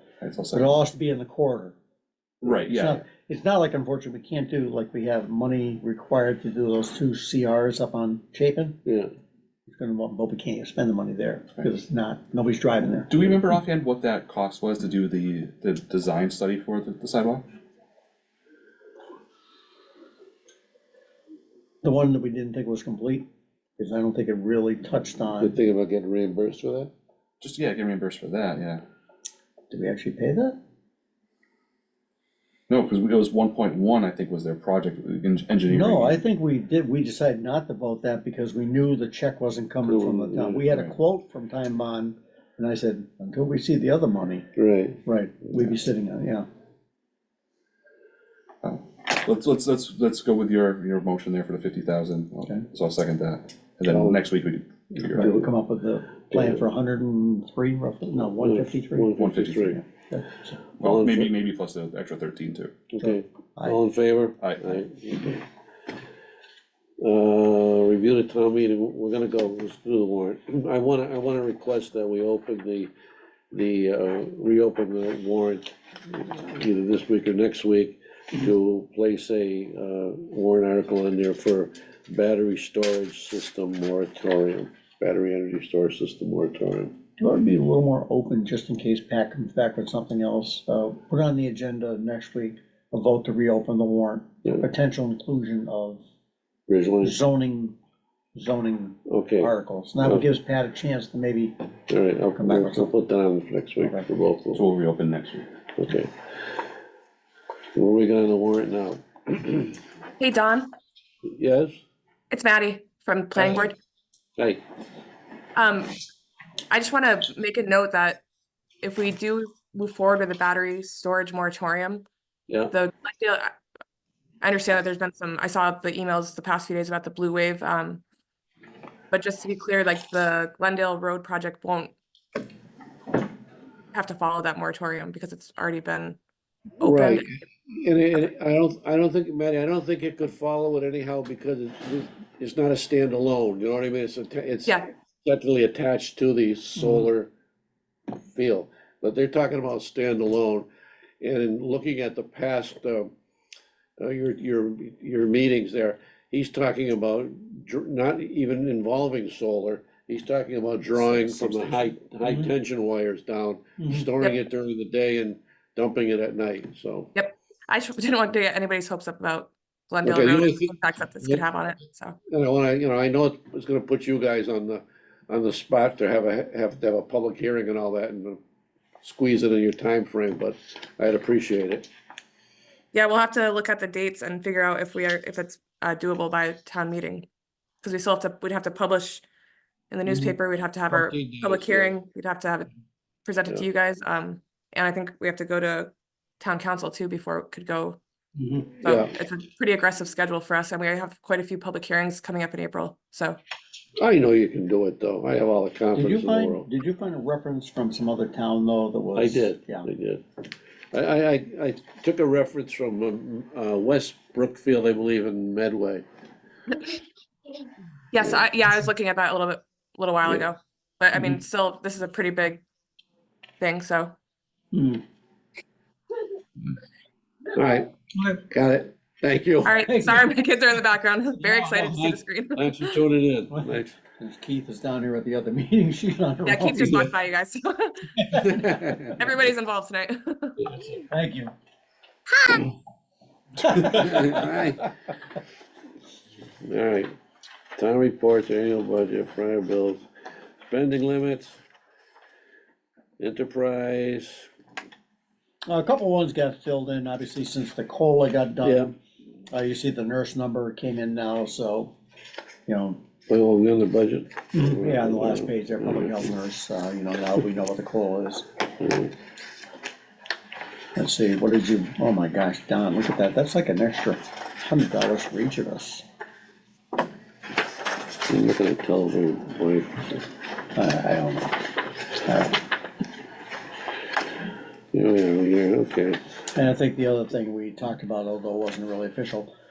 That's also- But it'll also be in the quarter. Right, It's yeah, not- It's not like unfortunately, we can't do, like, we have money required to do those two CRs up on Chapin. yeah. It's gonna, but we can't spend the money there, because it's not, nobody's driving there. do we remember offhand what that cost was to do the, the design study for the the sidewalk? The one that we didn't think was complete, because I don't think it really touched The on, thing about getting reimbursed for that? Just, yeah, get reimbursed for that, yeah. did we actually pay that? No, because it was one point one, I think, was their project en- engineering. No, I think we did, we decided not to vote that because we knew the check wasn't coming from the town. We had a Right. quote from Time Bond, and I said, until we see the other money, Right, right, we'd be sitting on, it, yeah. Let's, let's, let's, let's go with your, your motion there for the fifty thousand, Okay. so I'll second that, and then next week we can figure Right, out. we'll come up with the plan for hundred and three roughly, no, one fifty-three. one fifty-three, all Well, in maybe, fa- maybe plus the extra thirteen too. okay, Aye. all in favor? Aye. okay. Uh, review the town meeting, we're gonna go, let's do the warrant, I wanna, I wanna request that we open the, the, uh, reopen the warrant either this week or next week, to place a, uh, warrant article in there for battery storage system moratorium, battery energy storage system moratorium. Do you want to be a little more open, just in case Pat comes back with something else? Uh, Put on the agenda next week, a vote to reopen the warrant, Yeah. potential inclusion of Ridgeline, zoning, zoning okay, all articles. Now it gives Pat a chance to maybe, right, I'll, Come back we'll with we'll put that on for next week for both of them. So we'll reopen next week. Okay. Where are we going on the warrant now? Hey, Don, Yes? it's Maddie from Planning Board. Hey, Um, I just want to make a note that if we do move forward with the battery storage moratorium, yeah, the, I feel- I- I understand that there's been some, I saw the emails the past few days about the blue wave. Um, but just to be clear, like the Glendale Road project won't have to follow that moratorium because it's already been right. opened. And it- and it- I don't, I don't think, Matty, I don't think it could follow it anyhow because it's, it's not a standalone, you know what I mean? It's, atta- it's Yeah. technically attached to the solar field, but they're talking about standalone. And in looking at the past, um, uh, your, your, your meetings there, he's talking about dr- not even involving solar. He's talking about drawing from the high, high Mhm. tension wires down, Mm-hmm. storing it during the day and dumping it at night, so. I just didn't want to get anybody's hopes up about Glendale Okay, the Road, only and the thing- impacts that this yeah. could have on it, so. And I wanna, you know, I know it's gonna put you guys on the, on the spot to have a, have to have a public hearing and all that and squeeze it in your time frame, but I'd appreciate it. Yeah, we'll have to look at the dates and figure out if we are, if it's uh, doable by town meeting. Because we still have to, we'd have to publish in the newspaper, we'd have to have our 14 days, public Mm-hmm. yeah. hearing, we'd have to have it presented to Yeah. you guys. Um, and I think we have to go to town council too before it could go. So Yeah. it's a pretty aggressive schedule for us and we have quite a few public hearings coming up in April, so. I know you can do it, though. I have all the Did you confidence in the find, world. did you find a reference from some other town though that was? I did, Yeah. I did. I, I, I, I took a reference from, um, uh, West Brookfield, I believe, in Medway. Yes, I, yeah, I was looking at that a little bit, a little while Yeah. Mm-hmm. ago, but I mean, still, this is a pretty big thing, so. Hmm. All right, got it. Thank you. All Hey. right, sorry, my kids are in the background. Very No, excited to see I- the screen. Thanks for tuning in. Thanks. Since Keith is down here at the other meeting, she's on her own. Yeah, Keith just walked by you guys. Everybody's involved tonight. Thank you. Hi. All right, town reports, annual budget, prior bills, spending limits, enterprise, A couple ones got filled in, obviously, since the COLA got done. Uh, you see the nurse number came in now, so, you know, oh, we on the budget? Mm-hmm. yeah, on the last page, there, public health nurse, uh, you know, now we know what the COLA is. Let's see, what did you, oh my gosh, Don, look at that, that's like an extra hundred dollars for each of us. I'm looking at television, boy. I, I don't know. All right. Yeah, yeah, yeah, okay, Oh, And I think the other thing we talked about, although it wasn't really official,